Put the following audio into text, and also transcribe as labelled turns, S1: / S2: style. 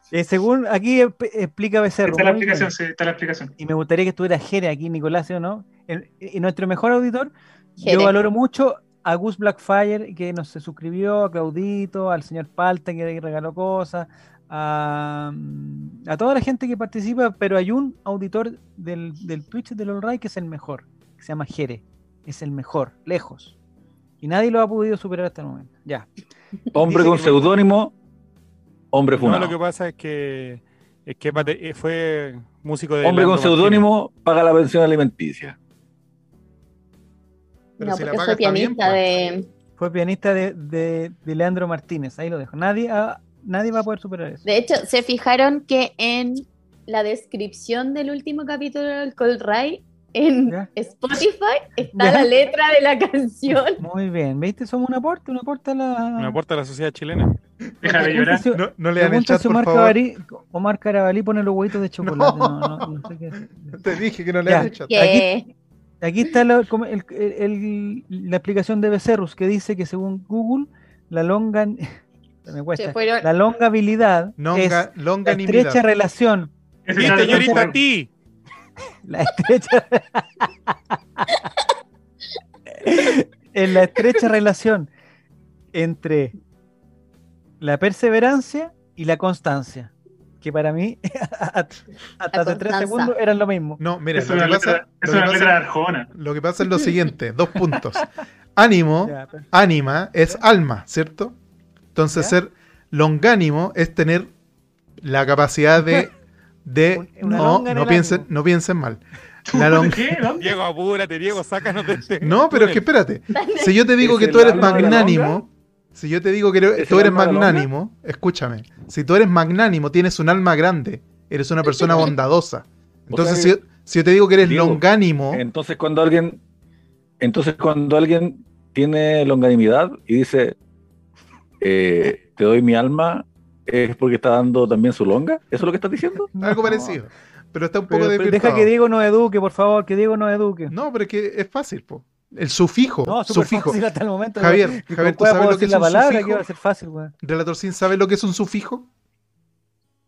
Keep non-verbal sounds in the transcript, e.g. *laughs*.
S1: Eh, según aquí eh, p- explica Becerro.
S2: Está la
S1: muy bien.
S2: explicación, sí, está la explicación.
S1: y me gustaría que estuviera Jere aquí, Nicolás, ¿no? El- y nuestro mejor auditor,
S3: Jere.
S1: yo valoro mucho a Gus Blackfire, que nos se suscribió, a Claudito, al señor Palta, que regaló cosas, a, mm, a toda la gente que participa, pero hay un auditor del, del Twitch del All Right que es el mejor, que se llama Jere, es el mejor, lejos. Y nadie lo ha podido superar hasta el momento. Ya.
S4: Hombre
S1: dice
S4: con
S1: que-
S4: seudónimo, hombre
S5: No,
S4: funado.
S5: lo que pasa es que, es que bate- eh, fue músico de.
S4: Hombre con
S5: Leandro
S4: seudónimo paga la pensión alimenticia.
S6: Pero
S3: no,
S6: si la
S3: porque
S6: paga
S3: soy
S6: está bien, pues.
S3: pianista de.
S1: Fue pianista de, de- de Leandro Martínez, ahí lo dejo. Nadie, ha- nadie va a poder superar eso.
S3: De hecho, se fijaron que en la descripción del último capítulo del Cold Ray en
S1: Ya.
S3: Spotify está
S1: Ya.
S3: la letra
S1: *laughs*
S3: de la canción.
S1: Muy bien, ¿viste? Somos un aporte, un aporte a la...
S5: Martínez. Me aporta a la sociedad chilena.
S2: Deja de
S1: Pregunta
S2: llorar.
S1: si-
S6: pues. No, no lean el
S1: pregunta
S6: chat,
S1: si
S6: por
S1: Omar
S6: favor.
S1: Carabalí, Omar Carabalí pone los huevitos de chocolate. No, no, no sé qué es.
S6: *laughs* Te dije que no lean
S1: Ya.
S6: el chat.
S3: Que
S1: Aquí está la, como el- el- el- la explicación de Becerrus que dice que según Google, la longa... *laughs* me cuesta.
S3: se fueron.
S1: La longabilidad
S6: Longa,
S1: es la
S6: longanimidad.
S1: estrecha relación.
S2: Ese
S6: este
S5: Sí,
S2: está-
S5: señorita, a ti.
S1: La estrecha... en la estrecha relación entre la perseverancia y la constancia. Que para mí, *laughs* hasta hace tres
S3: constanza.
S1: segundos eran lo mismo.
S6: No, mira,
S2: Es
S6: lo
S2: una
S6: que, pasa,
S2: letra
S6: lo,
S2: es
S6: que
S2: una letra de
S6: pasa,
S2: Arjona.
S6: lo que pasa es lo siguiente,
S1: *laughs*
S6: dos puntos. Ánimo,
S1: Ya, pero-
S6: ánima es alma, ¿cierto? Entonces
S1: ¿Ya?
S6: ser longánimo es tener la capacidad de... de
S1: Un- una
S6: no,
S1: longa en
S6: no
S1: el
S6: piensen,
S1: ánimo.
S6: no piensen mal. La long-
S2: ¿Qué? ¿Dónde?
S5: Diego, apúrate, Diego, sácanos de este.
S6: No, pero es que espérate. Si yo te digo
S4: ¿Es
S6: que
S4: el
S6: tú eres
S4: alma de la
S6: magnánimo, si yo te digo que eres-
S4: ¿Es
S6: tú
S4: el
S6: eres
S4: alma de la longa?
S6: magnánimo, escúchame, si tú eres magnánimo, tienes un alma grande, eres una persona bondadosa. Entonces,
S4: sea
S6: si, si yo te digo que eres
S4: Diego,
S6: longánimo,
S4: Entonces, cuando alguien Entonces, cuando alguien tiene longanimidad y dice, eh, te doy mi alma, es porque está dando también su longa. ¿Eso es lo que estás diciendo?
S6: Algo
S1: No,
S6: parecido. Pero está un
S1: pero-
S6: poco
S1: pero deja
S6: desvirtuado.
S1: que Diego nos eduque, por favor, que Diego nos eduque.
S6: No, pero es que es fácil, po. El sufijo.
S1: No, súper
S6: sufijo.
S1: fácil hasta el momento. *laughs*
S6: Javier,
S1: Ni
S6: Javier, ¿tú
S1: con cueva
S6: sabes
S1: puedo
S6: lo
S1: decir
S6: que es
S1: la
S6: un
S1: palabra que
S6: sufijo?
S1: va a ser fácil, weón.
S6: Relator Sin sabe lo que es un sufijo.